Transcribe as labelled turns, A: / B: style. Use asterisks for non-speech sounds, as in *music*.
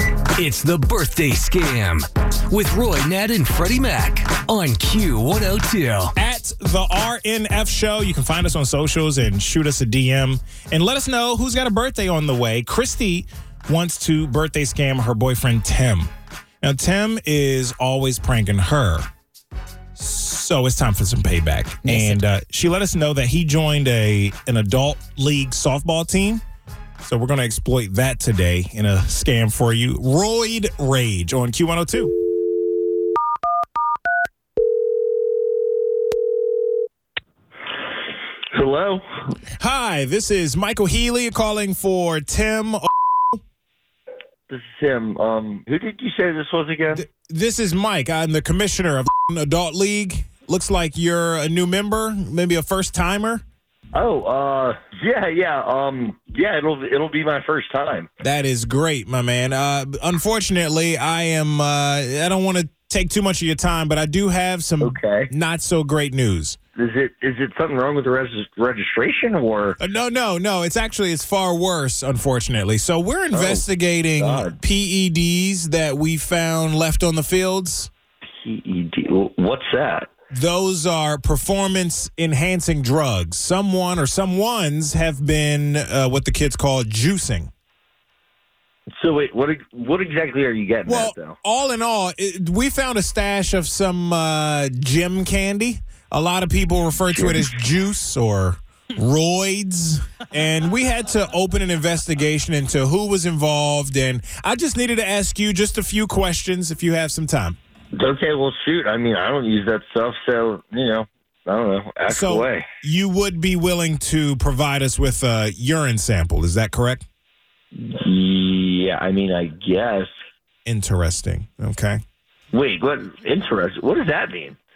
A: It's the birthday scam with Roy, Ned, and Freddie Mac on Q102.
B: At the RNF show, you can find us on socials and shoot us a DM and let us know who's got a birthday on the way. Christy wants to birthday scam her boyfriend Tim. Now Tim is always pranking her. So it's time for some payback. And uh, she let us know that he joined a an adult league softball team. So we're going to exploit that today in a scam for you. Roid Rage on Q102.
C: Hello.
B: Hi, this is Michael Healy calling for Tim.
C: This is Tim. Um, who did you say this was again?
B: This is Mike. I'm the commissioner of *laughs* Adult League. Looks like you're a new member, maybe a first timer.
C: oh, uh, yeah, yeah. Um, yeah, it'll it'll be my first time.
B: That is great, my man. Uh, unfortunately, I am. Uh, I don't want to take too much of your time, but I do have some
C: Okay.
B: not so great news.
C: Is it is it something wrong with the res- registration or?
B: Uh, no, no, no. It's actually it's far worse, unfortunately. So we're investigating
C: Oh, God.
B: PEDs that we found left on the fields.
C: PED. E What's that?
B: those are performance enhancing drugs. Someone or someone's have been uh, what the kids call juicing.
C: So wait, what ex- what exactly are you getting
B: Well,
C: at though?
B: all in all, it, we found a stash of some uh, gym candy. A lot of people refer to it as juice or roids. And we had to open an investigation into who was involved. And I just needed to ask you just a few questions if you have some time.
C: Okay, well, shoot. I mean, I don't use that stuff, so you know, I don't know. Ask
B: so
C: away.
B: you would be willing to provide us with a urine sample. Is that correct?
C: Yeah, I mean, I guess.
B: Interesting. Okay.
C: Wait, what? Interesting. What does that mean?